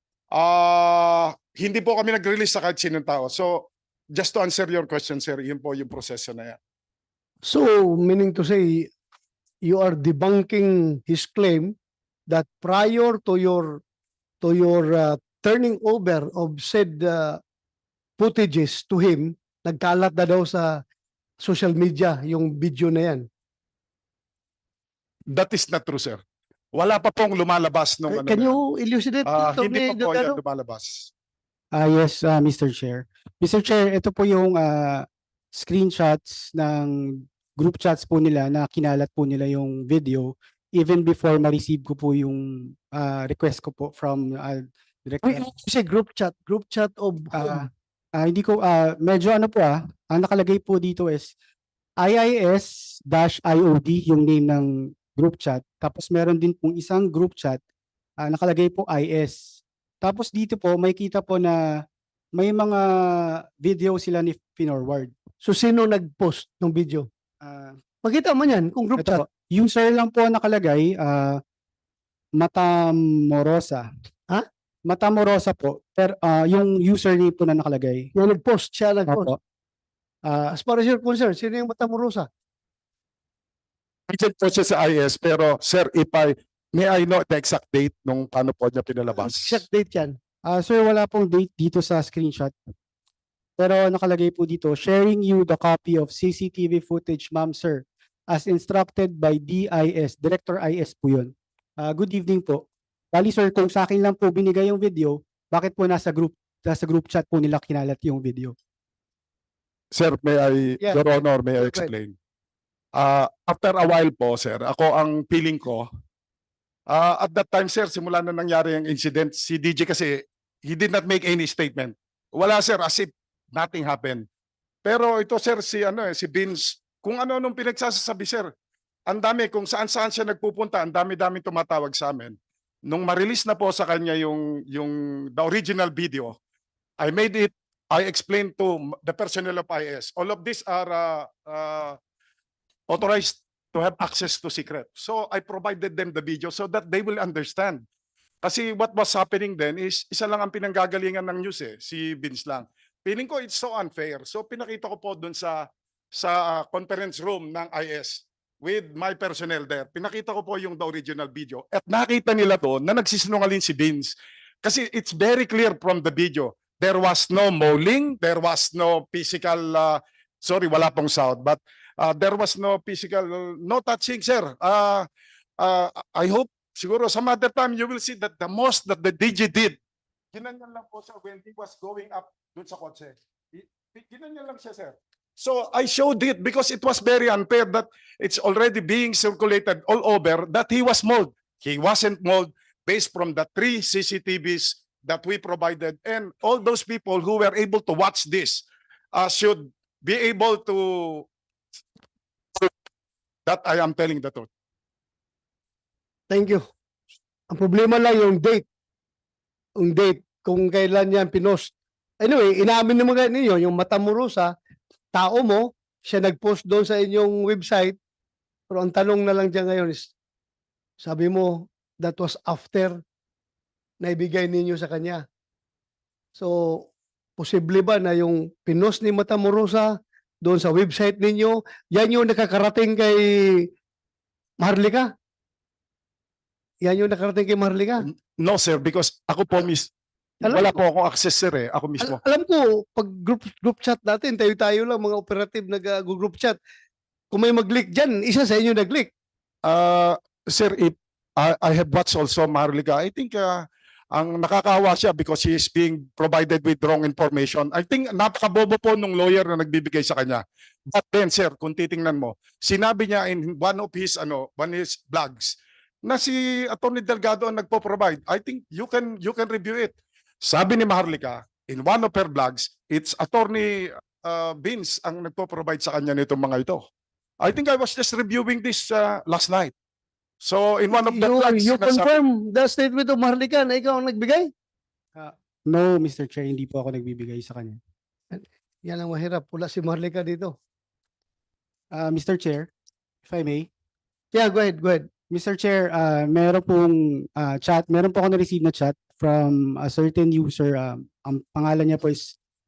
Ah, hindi po kami nag-release sa kahit sinong tao. So, just to answer your question, sir, yun po yung proseso na yan. So, meaning to say, you are debunking his claim that prior to your to your uh, turning over of said uh, footages to him, nagkalat na daw sa social media yung video na yan. That is not true, sir. Wala pa pong lumalabas nung ano. Can na- you elucidate? Ah, Atty. hindi pa po yan lumalabas. Ah, yes, ah, Mr. Chair. Mr. Chair, ito po yung ah, screenshots ng group chats po nila na kinalat po nila yung video even before ma-receive ko po yung ah, request ko po from ah, Director. Wait, say group chat, group chat of whom? ah, hindi ko, ah, medyo ano po ah, ang nakalagay po dito is IIS-IOD yung name ng group chat. Tapos meron din pong isang group chat, ah, nakalagay po IS. Tapos dito po, may kita po na may mga video sila ni Finorward. So, sino nag-post ng video? Ah, Makita mo yan kung group ito chat. po, user lang po ang nakalagay, ah, Mata Morosa. Ha? Matamorosa po, pero ah, yung username po na nakalagay. Yung nag-post, siya nag-post. Opo. Ah, As far as you're concerned, sino yung Matamorusa? Agent po siya sa IS, pero sir, if I, may I know the exact date nung paano po niya pinalabas? Exact date yan. Ah, sir, wala pong date dito sa screenshot. Pero nakalagay po dito, sharing you the copy of CCTV footage, ma'am, sir, as instructed by DIS, Director IS po yun. Ah, good evening po. Bali, sir, kung sa akin lang po binigay yung video, bakit po nasa group nasa group chat po nila kinalat yung video? Sir, may I, Yeah. Your Honor, may I explain? Ah, after a while po, sir, ako ang feeling ko, ah, at that time, sir, simula na nangyari ang incident, si DJ kasi, he did not make any statement. Wala, sir, as if nothing happened. Pero ito, sir, si ano eh, si Vince, kung ano nung pinagsasabi, sir, ang dami, kung saan-saan siya nagpupunta, ang dami-dami tumatawag sa amin. Nung ma-release na po sa kanya yung, yung the original video, I made it I explained to the personnel of IS, all of these are uh, uh, authorized to have access to secret. So I provided them the video so that they will understand. Kasi what was happening then is isa lang ang pinanggagalingan ng news eh, si Vince lang. Feeling ko it's so unfair. So pinakita ko po doon sa sa uh, conference room ng IS with my personnel there. Pinakita ko po yung the original video at nakita nila doon na nagsisinungaling si Vince. Kasi it's very clear from the video there was no mauling, there was no physical, uh, sorry, wala pong sound, but uh, there was no physical, no touching, sir. Uh, uh, I hope, siguro some other time you will see that the most that the DJ did, ginanyan lang po siya when he was going up dun sa kotse. Ginanyan lang siya, sir. So I showed it because it was very unfair that it's already being circulated all over that he was mauled. He wasn't mauled based from the three CCTVs that we provided and all those people who were able to watch this uh, should be able to that I am telling the truth. Thank you. Ang problema lang yung date. Yung date, kung kailan yan pinost. Anyway, inamin naman kayo ninyo, yung Matamorusa, tao mo, siya nag-post doon sa inyong website. Pero ang tanong na lang dyan ngayon is, sabi mo, that was after na ibigay ninyo sa kanya. So, posible ba na yung pinost ni Matamorusa doon sa website ninyo, yan yung nakakarating kay Maharlika? Yan yung nakarating kay Maharlika? No sir, because ako po mis Alam wala po akong access sir eh, ako mismo. Al- alam ko, pag group group chat natin, tayo-tayo lang mga operative nag-group chat. Kung may mag-leak dyan, isa sa inyo nag-leak. Uh, sir, if I, I have watched also Maharlika, I think uh, ang nakakawa siya because he is being provided with wrong information. I think napakabobo po nung lawyer na nagbibigay sa kanya. But then sir, kung titingnan mo, sinabi niya in one of his ano, one of his blogs na si Attorney Delgado ang nagpo-provide. I think you can you can review it. Sabi ni Maharlika in one of her blogs, it's Attorney uh, Vince ang nagpo-provide sa kanya nitong mga ito. I think I was just reviewing this uh, last night. So in one of the You, blogs, you confirm the statement of Maharlika na ikaw ang nagbigay? No, Mr. Chair, hindi po ako nagbibigay sa kanya. Yan ang mahirap. Wala si Maharlika dito. Ah, Mr. Chair, if I may, Yeah, go ahead, go ahead. Mr. Chair, uh, meron pong ah, chat, meron po ako na-receive na chat from a certain user. um, ang pangalan niya po is